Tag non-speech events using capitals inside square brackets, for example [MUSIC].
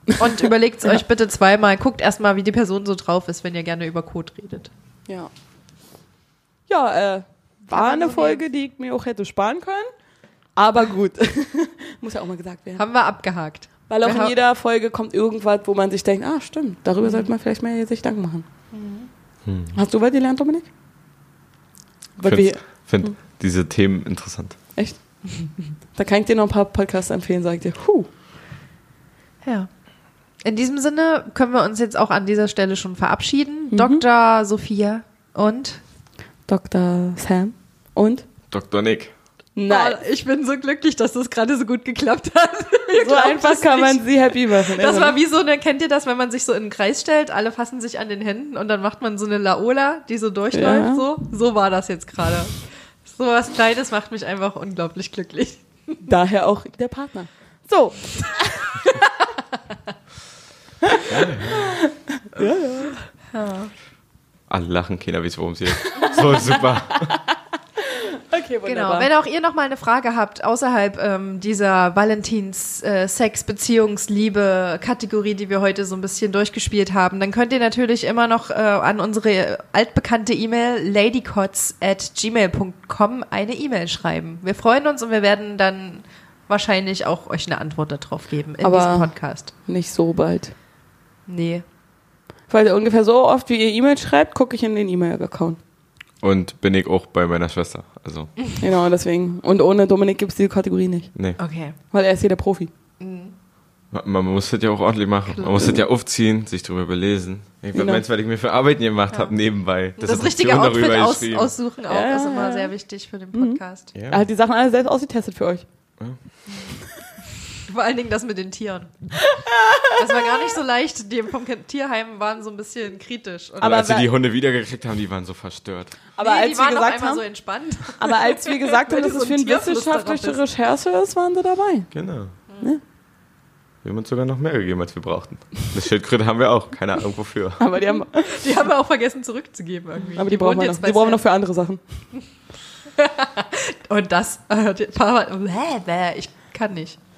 Und überlegt euch bitte zweimal. Guckt erstmal, wie die Person so drauf ist, wenn ihr gerne über Code redet. Ja. Ja, äh, war man eine so Folge, die ich mir auch hätte sparen können. Aber gut. [LAUGHS] Muss ja auch mal gesagt werden. Haben wir abgehakt. Weil auch Wir Mhm. in ha- jeder Folge kommt irgendwas, wo man sich denkt, ah, stimmt, darüber sollte man vielleicht mal sich Gedanken machen. Mhm. Hast du was gelernt, Dominik? Was wir, Find, find diese Themen interessant. echt? [LAUGHS] Da kann ich dir noch ein paar Podcasts empfehlen, sag ich dir. Huh. Ja. In diesem Sinne können wir uns jetzt auch an dieser Stelle schon verabschieden. Mhm. Dr. Sophia und. Dr. Sam und? Dr. Nick. Oh, ich bin so glücklich, dass das gerade so gut geklappt hat. Ihr so glaubt einfach es kann nicht. man sie happy machen. Also Das war wie so eine, kennt ihr das, wenn man sich so in einen Kreis stellt, alle fassen sich an den Händen und dann macht man so eine Laola, die so durchläuft, Ja. so. So war das jetzt gerade. So was Kleines macht mich einfach unglaublich glücklich. Daher auch der Partner. So. Alle lachen, keiner weiß, worum es geht. [LAUGHS] So super. Okay, Genau. Wenn auch ihr noch mal eine Frage habt, außerhalb ähm, dieser Valentins äh, Sex, Beziehungs, Liebe Kategorie, die wir heute so ein bisschen durchgespielt haben, dann könnt ihr natürlich immer noch äh, an unsere altbekannte E-Mail ladycots at gmail.com eine E-Mail schreiben. Wir freuen uns und wir werden dann wahrscheinlich auch euch eine Antwort darauf geben in Aber- diesem Podcast. Nicht so bald. Nee. Weil ungefähr so oft, wie ihr E-Mail schreibt, gucke ich in den E-Mail-Account. Und bin ich auch bei meiner Schwester. Also, Genau, deswegen. Und ohne Dominik gibt es diese Kategorie nicht. nee. Okay. Weil er ist hier der Profi. Man, man muss das ja auch ordentlich machen. Man muss das ja aufziehen, sich drüber belesen. Ich Genau. weiß, weil ich mir für Arbeiten gemacht habe nebenbei. Das, richtige Dissertation Outfit darüber aus, geschrieben. aussuchen auch Ja, Mhm. ist immer ja. sehr wichtig für den Podcast. Ja. Er hat die Sachen alle selbst ausgetestet für euch. Vor allen Dingen das mit den Tieren. Das war gar nicht so leicht. Die vom Tierheim waren so ein bisschen kritisch. Und Und Aber als sie wer- die Hunde wiedergekriegt haben, die waren so verstört. Aber nee, als die wir waren auf gesagt einmal haben, so entspannt. aber als [LAUGHS] wir gesagt Weil haben, die dass es so für ein eine wissenschaftliche Tierflüsterer Recherche ist, waren sie dabei. Genau. Ne? Wir haben uns sogar noch mehr gegeben, als wir brauchten. Eine Schildkröte haben wir auch. Keine Ahnung wofür. Aber [LAUGHS] die haben, Die haben wir auch vergessen zurückzugeben irgendwie. aber die brauchen wohnt wir noch. jetzt Die bei brauchen wir noch für andere Sachen. Sven. Und das, [LAUGHS] äh, die- Paar- bäh, bäh, ich kann nicht.